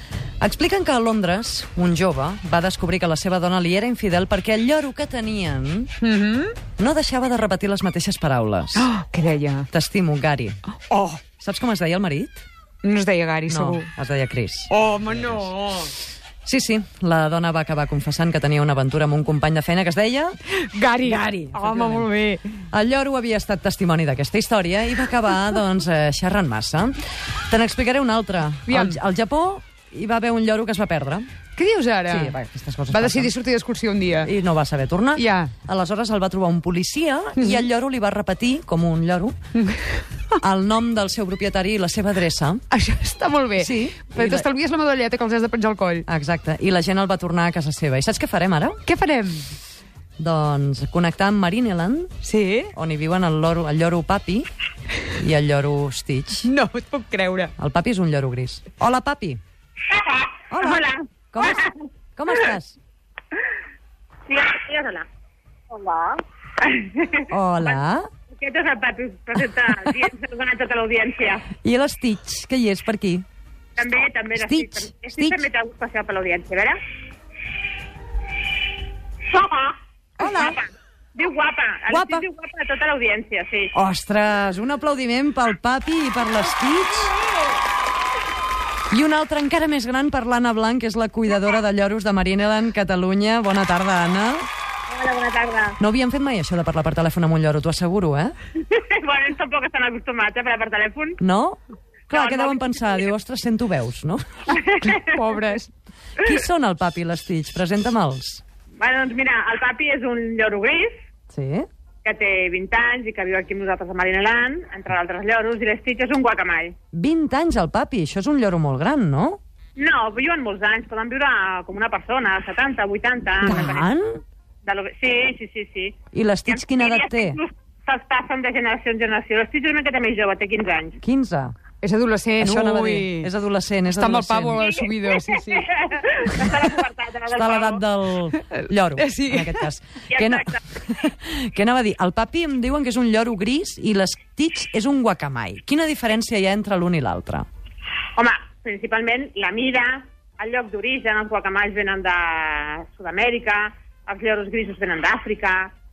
expliquen que a Londres un jove va descobrir que la seva dona li era infidel perquè el lloro que tenien Mm no deixava de repetir les mateixes paraules. oh, què deia? T'estimo, Gary. Oh, Saps com es deia el marit? no es deia Gary, segur. No, es deia Chris. Oh, home, no. Sí, sí, la dona va acabar confessant que tenia una aventura amb un company de feina que es deia... Gary. Gary, Home, efectivament. molt bé. El lloro havia estat testimoni d'aquesta història i va acabar, doncs, eh, xerrant massa. Te n'explicaré una altra. Aviam. Al, al Japó hi va haver un lloro que es va perdre Què dius ara? Sí, va, aquestes coses Va passen. decidir sortir d'excursió un dia. i no va saber tornar. Ja. Mhm. Aleshores el va trobar un policia i el lloro li va repetir, com un lloro, el nom del seu propietari i la seva adreça. Això està molt bé. Sí. I Però la- t'estalvies la medalleta que els has de penjar al coll. Exacte. I la gent el va tornar a casa seva. I saps què farem ara? Què farem? Doncs connectar amb Marineland, Sí? on hi viuen el lloro, el lloro papi i el lloro Stitch. No et puc creure. El papi és un lloro gris. Hola, papi. Hola. Hola. Com, es, com estàs? Digues, digues hola. Hola. Hola. Aquest és el papi, presenta l'audiència, tota l'audiència. I l'Stitch, que hi és per aquí? També, també. Stitch, Estic, Stitch. estic també té algú especial per l'audiència, a veure. Hola. Hola. Guapa. Diu guapa. El Guapa. Stitch Diu guapa a tota l'audiència, sí. Ostres, un aplaudiment pel papi i per l'Stitch. I una altra encara més gran per l'Anna Blanc, que és la cuidadora de lloros de Marineland, Catalunya. Bona tarda, Anna. Hola, bona tarda. No havíem fet mai això de parlar per telèfon amb un lloro, t'ho asseguro, eh? bueno, ells tampoc estan acostumats a parlar per telèfon. No? Clar, No, què no. deuen pensar? Diu, ostres, sento veus, no? Pobres. Qui són el papi i l'Stitch? Presenta'm-els. Bueno, doncs mira, el papi és un lloro gris, Sí? que té 20 anys i que viu aquí amb nosaltres a Marineland, entre d'altres lloros, i l'Stitch és un guacamall. 20 anys el papi, això és un lloro molt gran, no? No, viuen molts anys, poden viure ah, com una persona, 70, 80... depenent Tant? De lo... Sí, sí, sí, sí. I l'Stitch quina edat té? I els fills Se'ls passen de generació en generació. L'Stitch és una miqueta més jove, té 15 anys. 15. És adolescent, Això anava a Eh, ui. dir. És adolescent, és Està amb el adolescent. pavo a la subida, sí, sí. Està a la pubertat, a Està a l'edat del lloro, Eh, sí. en aquest cas. Ja Què, exacte. què anava a dir? El papi em diuen que és un lloro gris i l'Stitch és un guacamai. Quina diferència hi ha entre l'un i l'altre? Home, principalment la mida, el lloc d'origen, els guacamalls venen de Sud-amèrica, els lloros grisos venen d'Àfrica,